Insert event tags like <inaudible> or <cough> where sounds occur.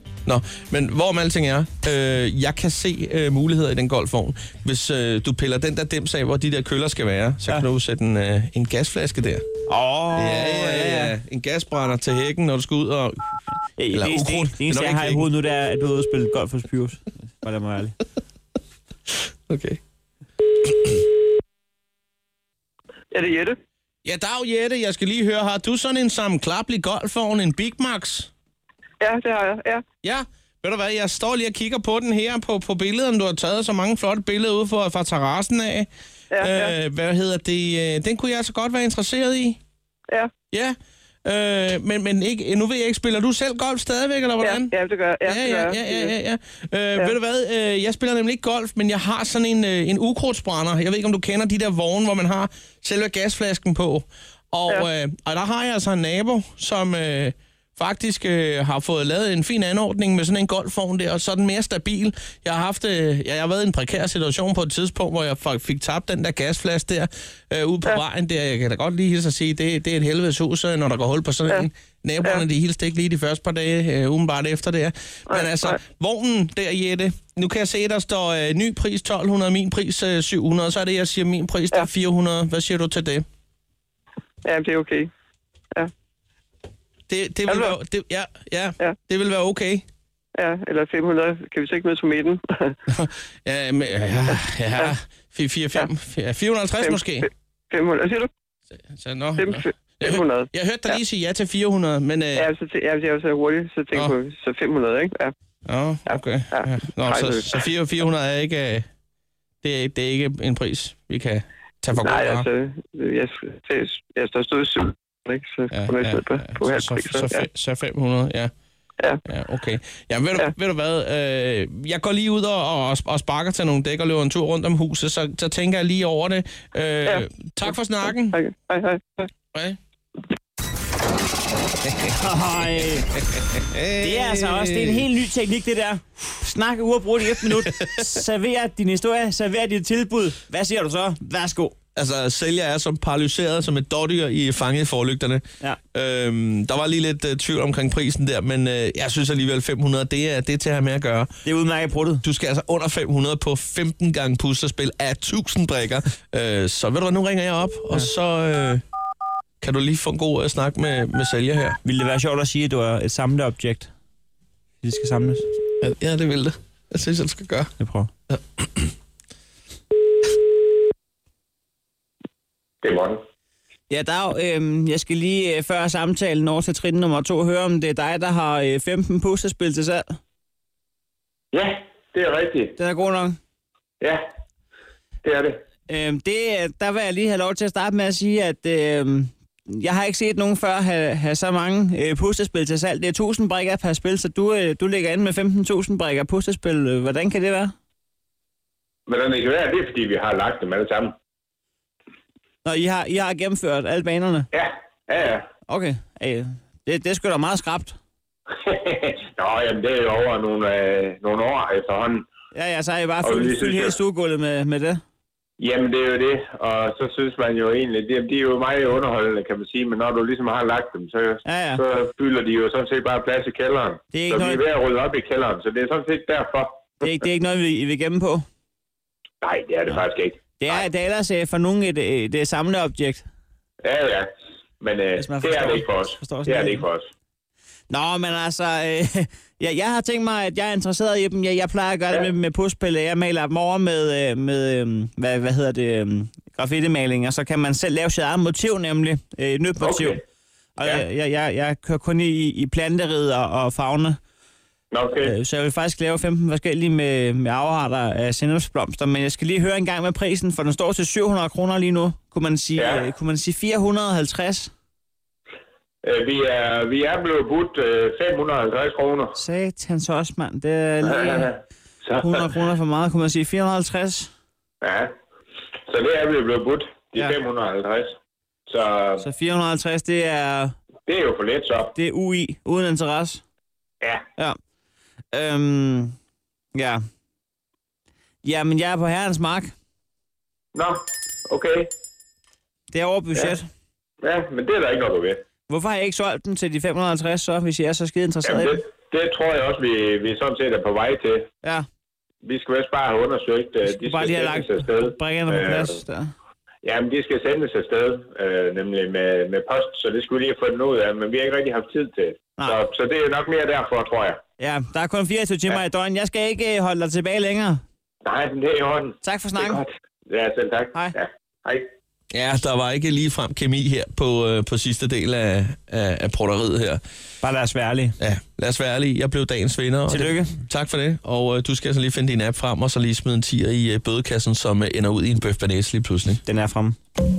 Nå, men hvorom alting er, øh, jeg kan se øh, muligheder i den golfvogn. Hvis øh, du piller den der dims af, hvor de der køller skal være, så ja. Ja. kan du sætte en, øh, en gasflaske der. Åh, oh, En gasbrænder til hækken, når du skal ud og... Det, Eller det, eneste- ukrudt. det, eneste, Det er nok jeg har i ikke hovedet nu, det er, at du er ude og spille golf hos Pyrus. Bare lad mig være ærlig. Okay. Er det Jette? Ja, dag Jette, jeg skal lige høre, har du sådan en sammenklaplig golfvogn, en Big Max? Ja, det har jeg. Ja. Ja, ved du hvad, jeg står lige og kigger på den her på, på billederne. Du har taget så mange flotte billeder ud fra, fra terrassen af. Ja, ja. øh, hvad hedder det? øh, Den kunne jeg altså godt være interesseret i. Ja, Ja, øh, men, men ikke, nu ved jeg ikke, spiller du selv golf stadigvæk, eller ja, hvordan? ja, det gør jeg. Ja, det gør ja, jeg. ja, ja, ja, ja. Øh, Ved du hvad, øh, jeg spiller nemlig ikke golf, men jeg har sådan en, øh, en ukrudtsbrænder. Jeg ved ikke, om du kender de der vogne, hvor man har selve gasflasken på. Og, ja. Ja. øh, og der har jeg altså en nabo, som øh, faktisk øh, har fået lavet en fin anordning med sådan en golfvogn der, og så er den mere stabil. Jeg har haft, øh, ja, jeg har været i en prekær situation på et tidspunkt, hvor jeg fa- fik tabt den der gasflaske der øh, ude på ja. vejen der. Jeg kan da godt lige hilse og sige, det, det er et helvedes hus, øh, når der går hul på sådan ja. en. Naboerne, ja. de hilste ikke lige de første par dage, øh, umiddelbart efter det her. Men Nej, altså, nej. vognen der, Jette, nu kan jeg se, der står øh, ny pris 1200, min pris øh, 700, så er det, jeg siger, min pris der er 400. Hvad siger du til det? ja det er okay. Det, det, vil, det være, det, ja, ja, ja. Ja. det vil være okay. <laughs> Ja, eller 500. Kan vi så ikke mødes på midten? <laughs> Ja, men, ja, ja, 4, 4, 5, 450 Fem- måske. fem- 500. Hvad siger du? Så, nå, nå. Fem- Jeg, hør, 500. jeg hørte dig lige sige ja til 400, men... Øh, Ja, så tæ- ja, jeg var så hurtigt, så tænkte Nå. jeg på så 500, ikke? Ja. Nå, okay. ja. Ja. Nå, Nej, så, det- så 4, 400 er ikke, øh, det, er, det er ikke en pris, vi kan tage for Nej, gode varer. altså, jeg, det- jeg, der stod syv, ikke? Så ja, kom jeg ja, på, på halv så, pris. så, så, Ja. fe- så 500, ja. Ja. ja okay. Ja, ved, du, ja. Ja. ved du hvad, øh, jeg går lige ud og, og, og sparker til nogle dæk og løber en tur rundt om huset, så, så tænker jeg lige over det. Øh, ja. Tak for snakken. Hej, hej, hej. hej. Hej. Ej. Det er altså også det er en helt ny teknik, det der. Snak uafbrudt i et minut. Server din historie, server dit tilbud. Hvad siger du så? Værsgo. Altså, sælger er som paralyseret som et dårdyr i fanget i forlygterne. Ja. Øhm, der var lige lidt øh, tvivl omkring prisen der, men øh, jeg synes alligevel 500, det er, det er til at have med at gøre. Det er udmærket bruttet. Du skal altså under 500 på 15 gange puslespil af 1000 brikker. Øh, så ved du hvad, nu ringer jeg op, og så øh, kan du lige få en god øh, snak med, med sælger her. Ville det være sjovt at sige, at du er et samleobjekt? Det skal samles. Ja, det vil det. Jeg synes, jeg du skal gøre. Jeg prøver. Det er Morten. Ja, Dag, øhm, jeg skal lige øh, før samtalen over til trin nummer to høre, om det er dig, der har øh, 15 puslespil til salg. Ja, det er rigtigt. Den er god nok. Ja, det er det. Øhm, det, øh, der vil jeg lige have lov til at starte med at sige, at øhm, jeg har ikke set nogen før have, have så mange øh, puslespil til salg. Det er 1000 brikker per spil, så du, øh, du ligger inde med 15.000 brikker puslespil. Øh, Hvordan kan det være? Hvordan det kan være, det er fordi, vi har lagt dem alle sammen. Når I har, I har gennemført alle banerne. Ja, <laughs> ja, ja. Okay. Øh, det, det er sgu da meget skrabt. Nå, jamen, det er jo over nogle, øh, nogle år efterhånden. Ja, ja, så har I bare Og lige fyldt, fyldt synes hele jeg- stuegulvet med, med det. Jamen, det er jo det, og så synes man jo egentlig, de, de er jo meget underholdende, kan man sige, men når du ligesom har lagt dem, så, Ja, ja. så fylder de jo sådan set bare plads i kælderen. Det er ikke så vi noget- er ved at rydde op i kælderen, så det er sådan set derfor. Det er, ikke- det er ikke noget, vi, I vil gemme på. Nej, det er det faktisk ikke. Det er, det er ellers øh, for nogen et, et, et samleobjekt. Ja, ja. Men øh, Hvis man det er forstår- det ikke for os. forstår Det er sådan det ikke for os. Nå, men altså, øh, <laughs> ja, jeg har tænkt mig, at jeg er interesseret i dem. Jeg, jeg plejer at gøre ja. det med, med puspille. Jeg maler dem over med, øh, med øh, hvad, hvad hedder det, øh, graffitimaling, og så kan man selv lave sit eget motiv, nemlig øh, et nyt motiv. Okay. Og Ja. jeg, jeg, jeg, jeg kører kun i, i planterider og fagne, Nå, okay. øh, så jeg vil faktisk lave 15 forskellige med, med afarter af sennepsblomster, men jeg skal lige høre en gang med prisen, for den står til 700 kroner lige nu. Kunne man sige, ja. Ja. øh, kunne man sige 450? Øh, vi, er, vi er blevet budt øh, 550 <laughs> kroner. Satans også, mand. Det er <laughs> lige... så, 100 kroner for meget, kunne man sige. 450? <laughs> ja. så det er vi blevet budt. De Ja. ja. 550. Så Så 450, det er, det er jo for let så. det er UI, uden interesse. Ja. Ja. Øhm, ja. Jamen, jeg er på herrens mark. Nå, okay. Det er over budget. Ja. Ja, men det er der ikke noget ved. Hvorfor har jeg ikke solgt den til de 550 så, hvis jeg er så skide interesseret Jamen, i det, det? det tror jeg også, vi, vi sådan set er på vej til. Ja, Vi skal vist bare have undersøgt, øh, jeg de skulle skal bare lige have sendes lagt afsted. Øh, brækkerne på plads. Der. Jamen, de skal sendes afsted, øh, nemlig med, med post, så det skulle vi lige have fundet ud af, men vi har ikke rigtig haft tid til. Nej. Så, så det er nok mere derfor, tror jeg. Ja, der er kun 24 timer ja. i døgnet. Jeg skal ikke øh, holde dig tilbage længere. Nej, men det er i orden. Tak for Det er snakken. godt. Ja, selv tak. Hej. Ja. Hej. Ja, der var ikke ligefrem kemi her på, øh, på sidste del af, af, af protteriet her. Bare lad os være ærlige. Ja, lad os være ærlige. Jeg blev dagens vinder. og Tillykke. Det, tak for det. Og øh, du skal altså lige finde din app frem, og så lige smide en tier i øh, bødekassen, som øh, ender ud i en bøf banæs lige pludselig. Den er fremme.